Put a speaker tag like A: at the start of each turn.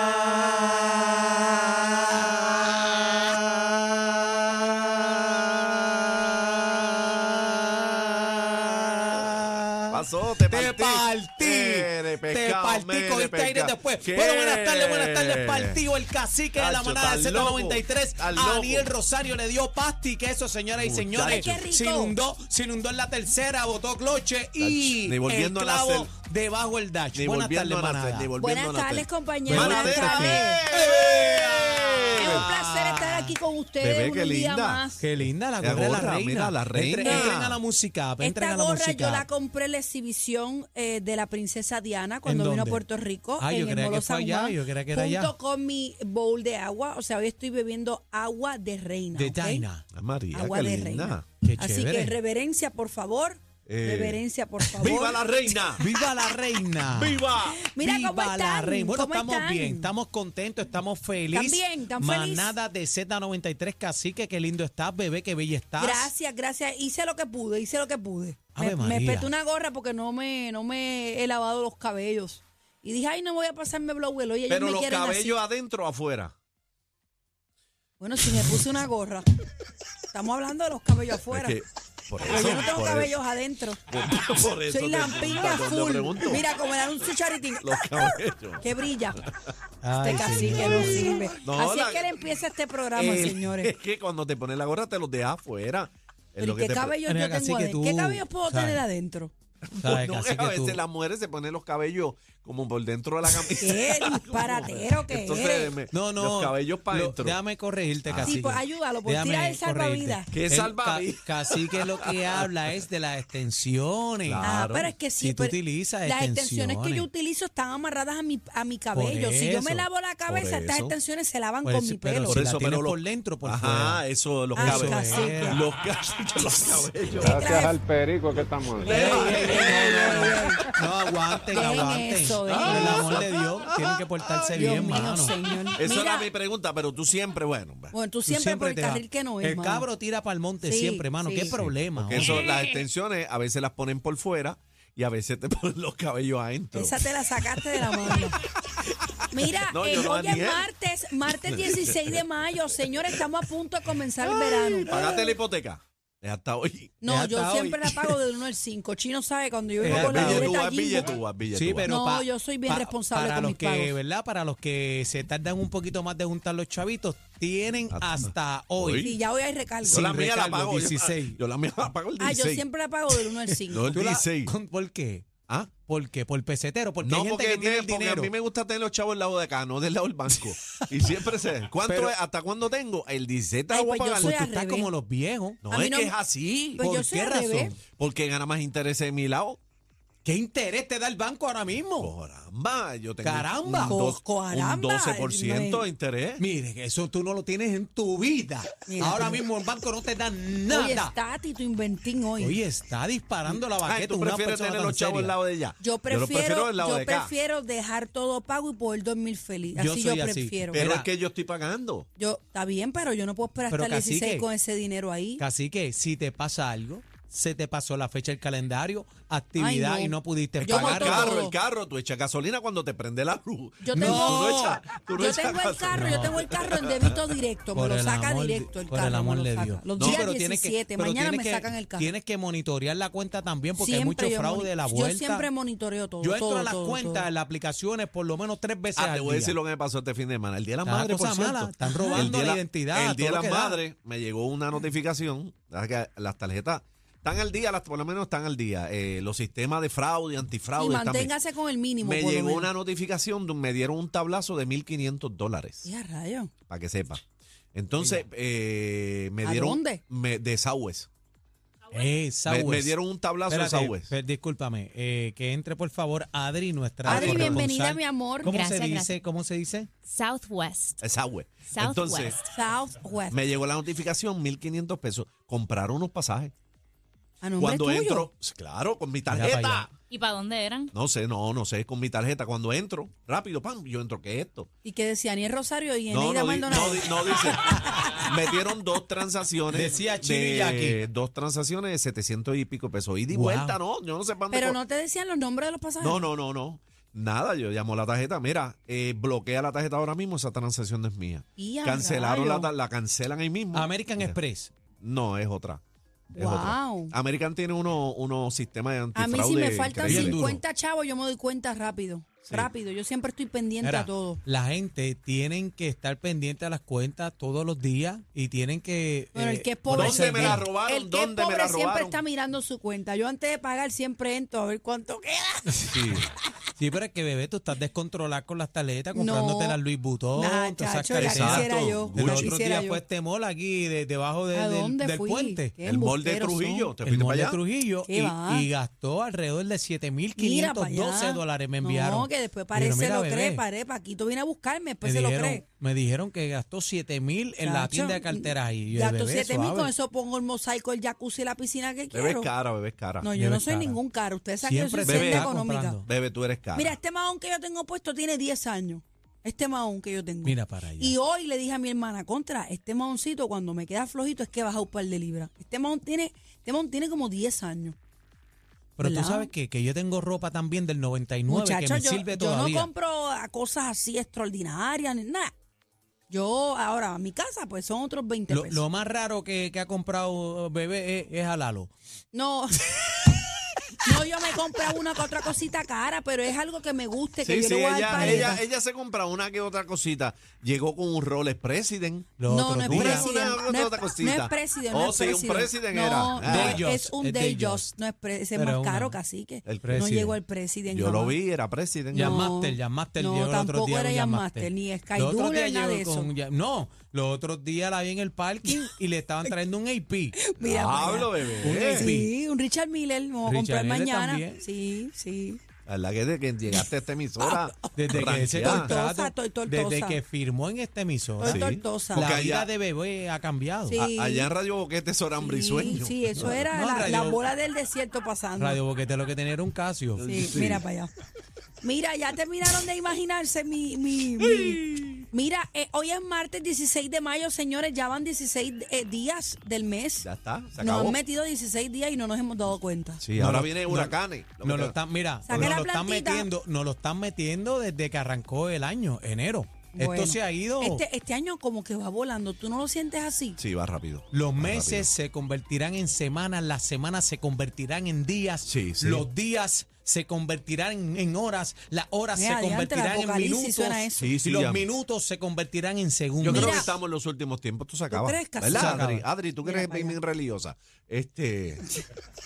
A: Pasó, te partí.
B: Te partí. te
A: Mere, pescado,
B: partí,
A: mere,
B: cogiste aire
A: pescado.
B: después.
A: ¿Qué?
B: Bueno, buenas tardes, buenas tardes, partido. El cacique de la
A: Tacho,
B: manada de
A: estás loco,
B: Z93.
A: estás loco.
B: Daniel Rosario le dio pasti, que eso, señoras y señores.
C: Ay, qué rico.
B: Se inundó, se inundó en la tercera, botó cloche y
A: Tacho, ni volviendo
B: el
A: a nacer.
B: clavo debajo el dash.
A: Ni
B: buenas
A: volviendo
B: tardes,
A: a nacer,
B: manada.
A: ni volviendo
C: Buenas
A: a nacer.
C: tardes, compañeros.
A: Buenas
C: Buenas
A: tardes.
C: Es
A: ¡Eh!
C: un placer estar aquí con ustedes
A: Bebé,
C: un
A: qué
C: día
A: linda.
C: más.
B: Qué linda la
A: La
B: gorra, de la
A: gorra,
B: reina.
A: mira, la reina.
B: Entren, entren a la música, entren
C: Esta
B: a la
C: gorra
B: música.
C: yo la compré en la exhibición eh, de la princesa Diana cuando
B: ¿En
C: vino a
B: dónde?
C: Puerto Rico
B: Ah, yo
C: en el
B: creía que
C: Molo
B: fue
C: San
B: allá,
C: Juan,
B: yo creía que era
C: junto
B: allá.
C: con mi bowl de agua. O sea, hoy estoy bebiendo agua de reina.
B: de
C: ¿ok?
B: Taina.
A: Ah, María,
C: Agua
A: qué
C: de
A: linda.
C: reina.
B: Qué
C: Así
B: chévere.
C: que reverencia, por favor.
A: Eh,
C: Reverencia, por favor.
A: ¡Viva la reina!
B: ¡Viva la reina!
A: ¡Viva!
C: Mira
B: Viva
C: cómo están.
B: la reina. Bueno,
C: ¿Cómo
B: estamos
C: están?
B: bien, estamos contentos, estamos felices.
C: ¿Están bien? ¿Están feliz?
B: Manada de Z93, cacique, qué lindo estás, bebé, qué bella estás.
C: Gracias, gracias. Hice lo que pude, hice lo que pude.
B: Ave
C: me, me
B: María.
C: espeté una gorra porque no me, no me he lavado los cabellos. Y dije, ay, no voy a pasarme blower. Oye, ellos
A: Pero
C: me
A: los
C: quieren así.
A: cabellos adentro o afuera.
C: Bueno, si me puse una gorra. Estamos hablando de los cabellos afuera.
A: Es que, por
C: Pero
A: eso,
C: yo no tengo
A: por
C: cabellos adentro.
A: eso- por eso
C: Soy
A: te-
C: lampiña
A: te
C: full.
A: pregunto.
C: Mira, como era un charitín
A: Los cabellos.
C: que brilla.
B: Ay,
C: este cacique
B: señor.
C: no sirve.
A: No,
C: Así
A: la-
C: es que le empieza este programa,
A: El-
C: señores.
A: Es que cuando te pones la gorra te los dejas afuera. Es
C: Pero
A: lo
C: ¿y
A: que
C: ¿Qué
A: te pre-
C: cabellos
B: Mira,
C: yo tengo
B: cacique,
C: adentro? ¿Qué
B: tú,
C: cabellos puedo
B: ¿sabes?
C: tener adentro?
B: Sabes,
A: No,
B: cacique,
A: a veces
B: tú-
A: las mujeres se ponen los cabellos como por dentro de la camisa.
C: ¿Qué disparatero que
A: Entonces,
C: eres?
A: me-
B: No, no.
A: los cabellos para
B: lo-
A: adentro.
B: Déjame corregirte,
A: Ah.
B: cacique.
C: Sí, pues, ayúdalo, pues,
B: Déjame
C: tira el
B: corregirte.
C: salvavidas.
A: ¿Qué
B: El
A: salvavidas?
B: ca- Cacique lo que habla es de las extensiones.
C: Ah,
A: Claro.
C: pero es que sí,
B: Si tú
C: pero
B: utilizas
C: las
B: extensiones.
C: extensiones que yo utilizo están amarradas a mi, a mi cabello. Si yo me
B: eso,
C: lavo la cabeza,
A: por
C: estas
A: eso.
C: extensiones se lavan
B: Por
C: con
B: eso,
C: mi
B: pero
C: pelo.
B: si- la tienes por dentro, por fuera.
A: Ajá, eso, los
C: Ah,
A: cabellos.
C: cacique.
A: Los cabellos, los cabellos.
D: Gracias al perico que estamos aquí.
B: Ey, ey, ey, no, no, no. No, aguanten,
C: Dejen
B: aguanten.
C: eso, dejen
B: Por el
C: eso.
B: amor de Dios, tienen que portarse
C: Dios
B: bien,
C: mío,
B: mano.
C: señor.
A: Esa era
C: Mira,
A: mi pregunta, pero tú siempre, bueno. pues, va.
C: bueno, tú
B: Tú
C: siempre, por el
B: te vas.
C: carril que no es,
B: El
C: mano.
B: cabro tira para el monte
C: Sí,
B: siempre, mano. Qué
C: sí.
B: problema.
A: Porque
B: hombre.
A: eso, las extensiones a veces las ponen por fuera y a veces te ponen los cabellos adentro.
C: Esa te la sacaste de la mano. Mira,
A: No,
C: eh,
A: yo no,
C: hoy es
A: Daniel.
C: martes, martes 16 de mayo. Señores, estamos a punto de comenzar el verano.
A: Pagaste la hipoteca. Es hasta hoy.
C: No,
B: Es
C: yo
B: hasta
C: siempre
B: hoy.
C: la pago del 1 al 5. Chino sabe, cuando yo
B: Es
C: vivo con la
B: hasta hoy.
C: libreta
A: Billetúa,
C: Jimbo,
A: billetúa, billetúa.
B: Sí, pero
C: No,
B: pa-
C: yo soy bien responsable
B: para
C: con
B: los
C: mis
B: que,
C: pagos.
B: ¿verdad? Para los que se tardan un poquito más de juntar los chavitos, tienen hasta hoy.
A: Ah, hoy.
C: y ya hoy hay recargo.
A: Yo la
B: sin
A: mía la
B: recargo,
A: pago. yo-
B: 16.
A: Yo, la mía la pago el
C: Ah,
A: 16.
C: yo siempre la pago del 1 al 5.
A: No, el
B: Tú la-
A: 16.
B: con- ¿Por qué?
A: ¿Ah?
B: ¿Por qué? ¿Por pesetero? Porque
A: No,
B: hay gente
A: porque,
B: que tiene
A: me-
B: el
A: porque a
B: dinero.
A: mí me gusta tener los chavos del lado de acá, no del lado del banco. Y siempre sé. ¿Cuánto
B: Pero-
A: es? ¿Hasta cuándo tengo? El 17
C: Ay,
A: lo voy
C: pues yo
A: a
C: soy
A: pagar.
B: Tú
C: al
B: estás
C: revés.
B: como los viejos.
A: No,
C: a mí
A: es
C: no-
A: que es así.
C: Pues
B: ¿Por
C: yo soy
B: qué
C: al
B: razón?
C: revés.
A: Porque gana más intereses de mi lado.
B: ¿Qué interés te da el banco ahora mismo?
A: Caramba, yo tengo
B: Caramba.
A: un, dos-
C: Co-
A: un
C: caramba,
A: 12% de
C: Edmundo.
A: interés.
B: Mire, que eso tú no lo tienes en tu vida.
C: Mira,
B: ahora
C: tú-
B: mismo el banco no te da
C: Oye,
B: nada.
C: Tati, tu inventín hoy.
B: Oye, está disparando la
A: Ay,
B: baqueta.
A: Ah, tú
B: una
A: prefieres
B: persona
A: tener
B: tan
A: los chavos
B: seria.
A: del lado de allá.
C: yo
A: los
C: prefiero,
A: del lado
C: yo
A: de acá.
C: prefiero dejar todo pago y poder dormir feliz.
B: Yo
C: Así
B: soy
C: yo,
B: así.
C: prefiero.
A: Pero
B: Mira.
A: es que yo estoy pagando.
C: yo, está bien, pero yo no puedo esperar
B: Pero,
C: hasta el 16
B: cacique,
C: con ese dinero ahí.
B: Cacique, si te pasa algo, se te pasó la fecha del calendario, actividad
C: Ay, no.
B: y no pudiste
C: Yo
A: Paga
B: pagar.
A: el
C: con todo.
A: carro, el carro. Tú echas gasolina cuando te prende la luz.
C: Yo
A: Tú
C: tengo,
A: no echas- tú no
C: yo
A: echas
C: tengo el
A: gasolina.
C: carro, yo tengo el carro en débito directo, me
B: Por
C: lo
B: el
C: saca
B: amor de-
C: directo el
B: por
C: carro.
B: el amor
C: me lo
B: de
C: saca.
B: Dios.
C: Los
B: No,
C: días
B: pero tienes que-
C: 17,
B: pero
C: mañana me
B: tienes que-
C: sacan el carro.
B: Tienes que monitorear la cuenta también porque hay mucho
C: yo
B: fraude
C: moni-
B: de la
C: yo
B: vuelta.
C: siempre monitoreo todo,
B: Yo entro
C: todo,
B: a las
C: todo,
B: cuentas,
C: todo.
B: en las aplicaciones, por lo menos tres veces
A: Ah, te
B: al
A: voy a
B: día.
A: decir lo que me pasó este fin de semana. El día de las
B: Cada
A: madres, por
B: cosa
A: cierto.
B: mala, están robando
A: El día de
B: la identidad,
A: El día de
B: todo
A: las
B: lo que da.
A: madres me llegó una notificación. ¿sabes que Las tarjetas están al día, las, por lo menos están al día. Eh, los sistemas de fraude,
C: Y
A: antifraude. están bien.
C: manténgase con el mínimo.
A: Me
C: por lo
A: llegó
C: menos.
A: una notificación, de- me dieron un tablazo de 1.500 dólares,
C: Ya, rayo.
A: para que sepa. Entonces, eh, me
C: ¿A
A: dieron...
C: dónde?
A: me- de Southwest.
B: Eh,
A: Me,
B: Southwest.
A: me dieron un tablazo
B: Espérate,
A: de Southwest.
B: per- discúlpame, eh, que entre por favor Adri, nuestra
C: Adri,
B: corresponsal.
C: bienvenida, mi amor.
B: ¿Cómo
E: Gracias,
B: se dice?
E: gracias.
B: ¿Cómo se dice?
E: Southwest.
A: Eh, Southwest. Entonces,
E: Southwest.
C: Southwest.
A: me llegó la notificación, 1.500 pesos. Comprar unos pasajes.
C: a nombre
A: Cuando
C: tuyo.
A: entro, claro, con mi
B: para
A: tarjeta.
B: allá.
E: ¿Y para dónde eran?
A: No sé, no, no sé, con mi tarjeta. Cuando entro, rápido, pam, yo entro, ¿qué es esto?
C: Y que decía Aniel Rosario y
A: No,
C: Eneida
A: no, di-
C: Maldonado.
A: no di- no dice. metieron dos transacciones.
B: Decía Chino y
A: de-
B: Jackie.
A: Dos transacciones de 700 y pico pesos. Y di
B: Wow.
A: vuelta, ¿no? Yo no sé para dónde
C: Pero
A: co-
C: no te decían los nombres de los pasajeros.
A: No, no, no, no. Nada, yo llamo a la tarjeta. Mira, eh, bloquea la tarjeta ahora mismo, esa transacción no es mía.
C: Y a
A: Cancelaron la,
C: rayos.
A: ta- la cancelan ahí mismo.
B: American
A: Ya.
B: Express.
A: No, es otra. Es otra.
C: Wow.
A: American tiene unos unos sistemas de
C: A
A: antifraude.
C: mí si me faltan
A: increíbles.
B: Bien duro.
C: 50 chavos, yo me doy cuenta rápido.
A: Sí.
C: Rápido, yo siempre estoy pendiente
B: Mira,
C: a todo.
B: la gente tienen que estar pendiente a las cuentas todos los días y tienen que...
C: Bueno,
B: eh,
C: el que es pobre,
B: ponerse
A: ¿Dónde me la
B: al día.
A: ro- robaron?
C: El que es
A: ¿Dónde me
C: pobre
A: la
C: siempre
A: robaron?
C: está mirando su cuenta. Yo antes de pagar siempre entro a ver cuánto queda.
A: Sí.
B: Sí, pero es que, bebé, tú estás descontrolada con las tarjetas, comprándote
C: No.
B: las Luis Butón,
C: Nah,
B: todas esas
C: chacho, ya
B: carteras.
C: quisiera yo.
B: El
C: ya
B: otro
C: quisiera
B: día
C: yo.
B: fue este mall aquí, de- debajo de-
C: ¿A
B: del,
C: dónde
B: del
C: fui?
B: puente.
C: Qué
A: El mall de
C: embusteros son.
A: Trujillo, ¿te
B: El
A: fuiste
B: mall de
A: para allá?
B: Trujillo
C: ¿Qué
B: y,
C: va?
B: y gastó alrededor de
C: Mira pa' allá.
B: 7.512 dólares me enviaron.
C: No, que después
B: Y yo,
C: parece
B: mira,
C: lo
B: bebé,
C: cree, paré, Paquito viene a buscarme, después
B: me
C: se lo
B: dijeron,
C: cree.
B: Me dijeron que gastó 7.000 en la
C: Chacho,
B: tienda de carteras. Y yo,
C: Gasto
B: bebé,
C: 7 mil,
B: suave.
C: con eso pongo el mosaico, el jacuzzi y la piscina que
A: Bebé es
C: quiero.
A: cara, bebé es cara.
C: No, yo
B: Bebé
C: no
B: es
C: soy
B: cara.
C: ningún caro. Ustedes saben que yo soy
B: Siempre
C: gente
A: bebé.
C: económica.
B: comprando.
A: Bebé, tú eres cara.
C: Mira, este mahón que yo tengo puesto tiene 10 años. Este mahón que yo tengo.
B: Mira para allá.
C: Y hoy le dije a mi hermana, contra, este mahoncito cuando me queda flojito es que baja un par de libras. Este mahón tiene, este mahón tiene como 10 años.
B: Pero tú
C: ¿verdad?
B: sabes que, que yo tengo ropa también del 99 que
C: Muchachos,
B: me
C: yo,
B: sirve
C: yo no
B: todavía.
C: compro a cosas así extraordinarias, ni nada. Yo, ahora, a mi casa, pues son otros 20
B: lo,
C: pesos.
B: lo más raro que, que ha comprado bebé es, es a Lalo.
C: No. No, yo me compro una que otra cosita cara, pero es algo que me guste, que
A: sí,
C: yo
A: sí,
C: le voy a dar
A: ella,
C: paleta.
A: ella, ella se compra una que otra cosita. Llegó con un Rolex President.
B: Los
C: no,
B: otros
C: no es
B: días-
A: presidente.
C: president.
A: Una- una-
C: No
A: otra
C: es,
A: cosita.
C: no es president.
A: Oh,
C: no es
A: sí, un
C: president.
A: president
C: No,
A: era. Ah.
C: no,
B: Day Just,
C: es un
B: es
C: day
B: Day
C: just.
B: Just.
C: No es pre- ese es
B: Pero
C: más
B: una-
C: caro, cacique.
A: El
C: No
B: president.
C: llegó el president.
A: Yo lo
C: jamás.
A: vi, era President.
B: Jan Master, Jan Master
C: No,
B: llegó el otro
C: tampoco
B: día.
C: era
B: con
C: Jan Master, ni Sky
B: Los otros
C: Doodle,
B: días
C: nada
B: llegó
C: de
B: con
C: eso.
B: Jan- no, los otros días la vi en el parking y le estaban trayendo un AP.
C: Mira, para allá.
A: Ah, Hablo,
B: Un
A: bebé.
B: ex-
C: Sí, un Richard Miller. Me voy a
B: Richard
C: comprar
B: Miller
C: mañana.
B: también.
C: Sí, sí.
A: La verdad que desde que llegaste a esta emisora.
B: Desde que, ese
A: ranqueada.
C: Tortosa,
B: contrato,
C: estoy tortosa.
B: desde que firmó en esta emisora,
C: Estoy
A: Sí.
C: tortosa.
A: Porque
B: la vida
A: allá-
B: de bebé ha cambiado.
C: Sí.
A: A- Allá en Radio Boquete eso era
C: Sí,
A: hambrisueño.
C: sí, eso era
B: No,
C: la,
B: Radio-
C: la bola del desierto pasando.
B: Radio Boquete lo que tenía era un Casio.
C: Sí,
A: Sí.
C: mira para allá. Mira, ya terminaron de imaginarse mi... mi- mi- Mira, eh, hoy es martes 16 de mayo, señores, ya van 16 eh, días del mes.
A: Ya está, se
C: nos
A: acabó.
C: han metido 16 días y no nos hemos dado cuenta.
A: Sí,
B: No
A: ahora
B: lo-
A: viene
B: no-
A: huracanes.
B: No lo están, mira,
C: Saque
B: nos
C: la
B: lo están
C: plantita.
B: metiendo, nos lo están metiendo desde que arrancó el año, enero.
C: Bueno,
B: Esto se ha ido.
C: Este, este año como que va volando, ¿tú no lo sientes así?
A: Sí, va rápido.
B: Los
A: Va
B: meses se convertirán en semanas, las semanas se convertirán en días,
A: Sí, sí.
B: los días se convertirán en, en horas, las horas
C: Mira,
B: se
C: adiante,
B: convertirán
C: el
B: en
C: apocalipsis
B: minutos
C: suena eso.
A: Sí, sí,
B: y los
A: ya.
B: minutos se convertirán en
A: Yo
B: segundos.
A: creo que
C: Mira.
A: estamos en los últimos tiempos. Tú se acaba.
C: crees que
A: ¿Verdad,
B: se acaba?
A: Adri? Adri, tú que
C: Mira
A: eres
C: para allá.
A: bien religiosa. Este,